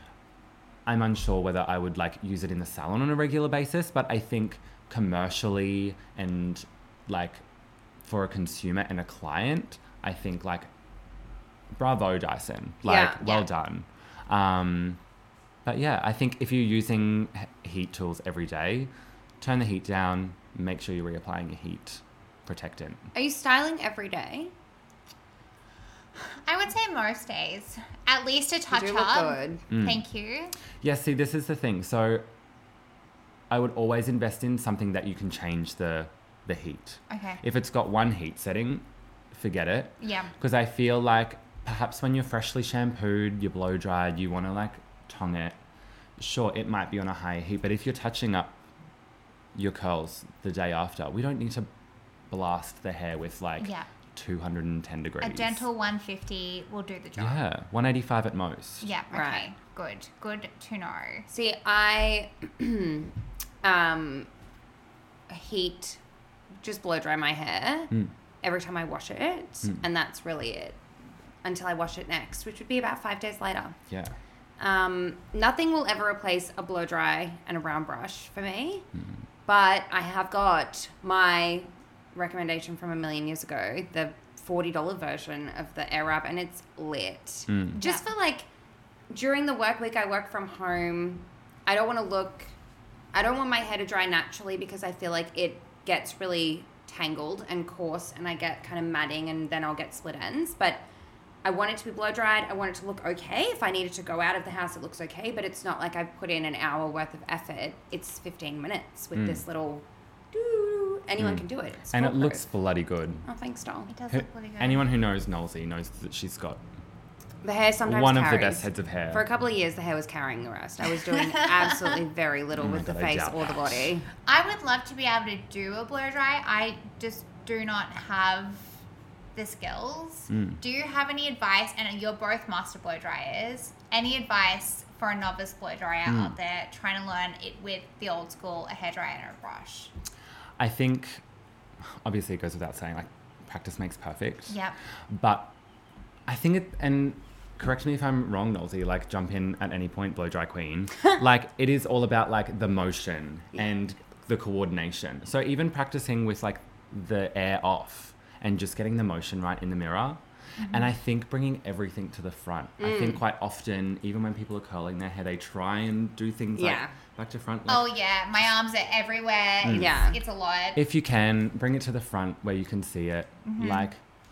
I'm unsure whether I would like use it in the salon on a regular basis, but I think commercially and like for a consumer and a client, I think like bravo Dyson, like Yeah. well Yeah. done. Um, but yeah, I think if you're using he- heat tools every day, turn the heat down, make sure you're reapplying your heat protectant. Are you styling every day? I would say most days, at least a touch you do look up. good. Thank you. Yeah, see, this is the thing. So I would always invest in something that you can change the the heat. Okay. If it's got one heat setting, forget it. Yeah. Because I feel like perhaps when you're freshly shampooed, you're blow dried, you want to like tongue it. Sure, it might be on a higher heat, but if you're touching up your curls the day after, we don't need to blast the hair with like Yeah. 210 degrees. A gentle 150 will do the job. Yeah, 185 at most. Yeah. okay. Right. Good. Good to know. See, I um heat just blow dry my hair Mm, every time I wash it, Hmm. and that's really it until I wash it next, which would be about 5 days later. Yeah. Um, nothing will ever replace a blow dry and a round brush for me, Mm. but I have got my recommendation from a million years ago, the $40 version of the Air Up, and it's lit. Just Yeah. for like during the work week, I work from home. I don't want to look, I don't want my hair to dry naturally because I feel like it gets really tangled and coarse and I get kind of matting and then I'll get split ends. But I want it to be blow dried. I want it to look okay. If I needed to go out of the house, it looks okay. But it's not like I've put in an hour worth of effort. It's 15 minutes with this little doo. Anyone can do it. It's Hmm. And it foolproof. looks bloody good. Oh, thanks, doll. It does Who- look really good. anyone who knows Nolsey knows that she's got The hair sometimes one of the carries. best heads of hair. For a couple of years, the hair was carrying the rest. I was doing absolutely very little Oh my with the God, I face doubt or the that. body. I would love to be able to do a blow dry. I just do not have the skills. Mm. Do you have any advice? And you're both master blow dryers. Any advice for a novice blow dryer Mm. out there trying to learn it with the old school, a hairdryer and a brush? I think, obviously, it goes without saying, like, practice makes perfect. Yep. But I think it, and correct me if I'm wrong, Nolsey, like, jump in at any point, blow dry queen. like, it is all about, like, the motion and the coordination. So even practicing with, like, the air off and just getting the motion right in the mirror. And I think bringing everything to the front. I think quite often, even when people are curling their hair, they try and do things Yeah. like back to front. Like, Oh, yeah. My arms are everywhere. Mm. It's, Yeah. It's a lot. if you can bring it to the front where you can see it like